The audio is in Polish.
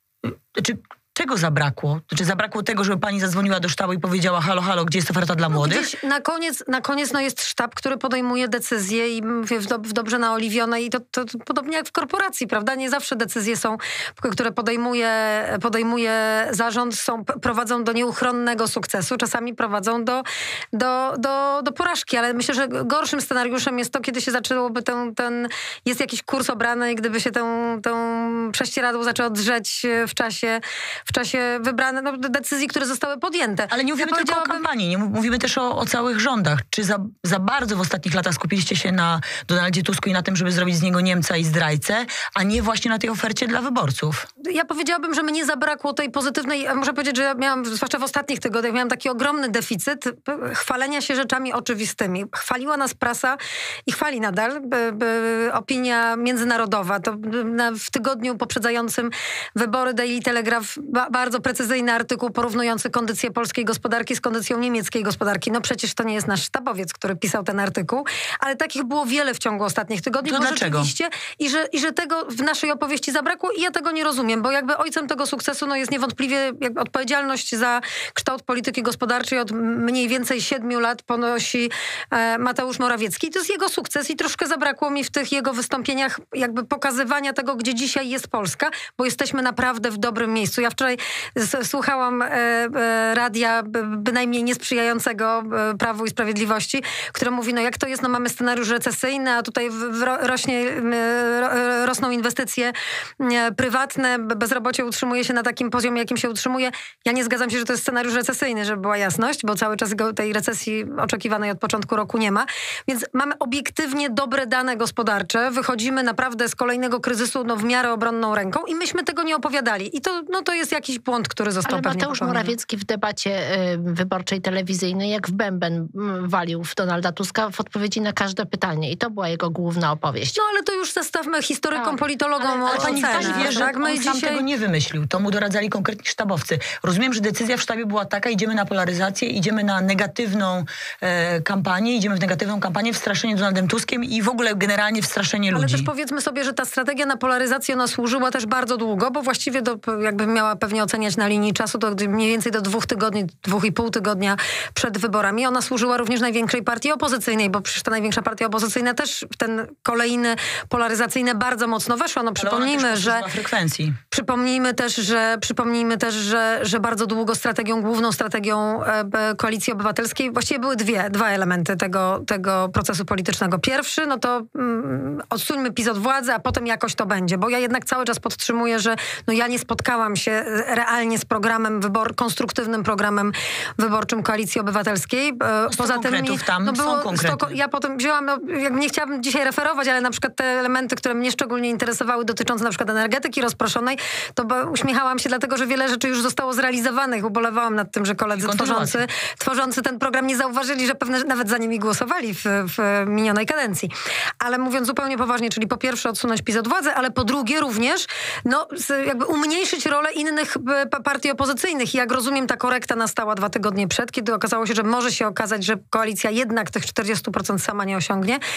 Czy Czego zabrakło? Czy zabrakło tego, żeby pani zadzwoniła do sztabu i powiedziała halo, halo, gdzie jest oferta dla młodych? No na koniec, na koniec no jest sztab, który podejmuje decyzje i mówię w, do, w dobrze naoliwione i to, to, to, podobnie jak w korporacji, prawda? Nie zawsze decyzje są, które podejmuje, podejmuje zarząd, są, prowadzą do nieuchronnego sukcesu, czasami prowadzą do, do, do, do porażki, ale myślę, że gorszym scenariuszem jest to, kiedy się zaczęłoby ten, ten jest jakiś kurs obrany i gdyby się tę, tę prześcieradło zaczęło drzeć w czasie w czasie wybrane no, decyzji, które zostały podjęte. Ale nie mówimy ja tylko o kampanii, nie mówimy też o, o całych rządach. Czy za, za bardzo w ostatnich latach skupiliście się na Donaldzie Tusku i na tym, żeby zrobić z niego Niemca i zdrajcę, a nie właśnie na tej ofercie dla wyborców? Ja powiedziałabym, że mnie zabrakło tej pozytywnej, muszę powiedzieć, że ja miałam, zwłaszcza w ostatnich tygodniach, miałam taki ogromny deficyt chwalenia się rzeczami oczywistymi. Chwaliła nas prasa i chwali nadal by, by opinia międzynarodowa. To na, w tygodniu poprzedzającym wybory Daily Telegraph ba bardzo precyzyjny artykuł porównujący kondycję polskiej gospodarki z kondycją niemieckiej gospodarki. No przecież to nie jest nasz sztabowiec, który pisał ten artykuł, ale takich było wiele w ciągu ostatnich tygodni. To dlaczego? I że, I że tego w naszej opowieści zabrakło i ja tego nie rozumiem, bo jakby ojcem tego sukcesu no jest niewątpliwie odpowiedzialność za kształt polityki gospodarczej od mniej więcej siedmiu lat ponosi e, Mateusz Morawiecki. I to jest jego sukces i troszkę zabrakło mi w tych jego wystąpieniach jakby pokazywania tego, gdzie dzisiaj jest Polska, bo jesteśmy naprawdę w dobrym miejscu. Ja wczoraj słuchałam e, e, radia bynajmniej niesprzyjającego e, Prawu i Sprawiedliwości, które mówi, no jak to jest, no mamy scenariusz recesyjny, a tutaj rośnie, rosną inwestycje prywatne, bezrobocie utrzymuje się na takim poziomie, jakim się utrzymuje. Ja nie zgadzam się, że to jest scenariusz recesyjny, żeby była jasność, bo cały czas tej recesji oczekiwanej od początku roku nie ma. Więc mamy obiektywnie dobre dane gospodarcze, wychodzimy naprawdę z kolejnego kryzysu no, w miarę obronną ręką i myśmy tego nie opowiadali. I to, no, to jest jakiś błąd, który został Ale Mateusz Morawiecki w debacie y, wyborczej telewizyjnej jak w bęben walił w Donalda Tuska w odpowiedzi na każde pytanie i to była jego główna opowieść. No ale to już zostawmy historykom, tak. politologom ale, ale pani, wie, że tak? My on dzisiaj... sam tego nie wymyślił. To mu doradzali konkretni sztabowcy. Rozumiem, że decyzja w sztabie była taka, idziemy na polaryzację, idziemy na negatywną e, kampanię, idziemy w negatywną kampanię w straszenie Donaldem Tuskiem i w ogóle generalnie w straszenie ludzi. Ale też powiedzmy sobie, że ta strategia na polaryzację ona służyła też bardzo długo, bo właściwie do, jakby miała pewnie oceniać na linii czasu, to mniej więcej do dwóch tygodni, dwóch i pół tygodnia przed wyborami. Ona służyła również największej partii opozycyjnej, bo przecież ta największa partia opozycyjna też w ten kolejny polaryzacyjny bardzo mocno weszła. No przypomnijmy, że frekwencji. Przypomnijmy też, że przypomnijmy też, że, że bardzo długo strategią, główną strategią e, koalicji obywatelskiej właściwie były dwie, dwa elementy tego, tego procesu politycznego. Pierwszy, no to mm, odsuńmy PiS od władzy, a potem jakoś to będzie, bo ja jednak cały czas podtrzymuję, że no ja nie spotkałam się realnie z programem wybor, konstruktywnym programem wyborczym Koalicji Obywatelskiej. E, Poza tym tam no było, są Stoko, ja potem wzięłam, no, jakby nie chciałabym dzisiaj referować, ale na przykład te elementy, które mnie szczególnie interesowały dotyczące na przykład energetyki rozproszonej, to uśmiechałam się dlatego, że wiele rzeczy już zostało zrealizowanych. Ubolewałam nad tym, że koledzy tworzący, tworzący ten program nie zauważyli, że pewne nawet za nimi głosowali w, w minionej kadencji. Ale mówiąc zupełnie poważnie, czyli po pierwsze odsunąć PiS od władzy, ale po drugie również no, jakby umniejszyć rolę innych e, partii opozycyjnych. I jak rozumiem, ta korekta nastała dwa tygodnie przed, kiedy okazało się, że może się okazać, że koalicja jednak tych 40% sama nie osiągnie.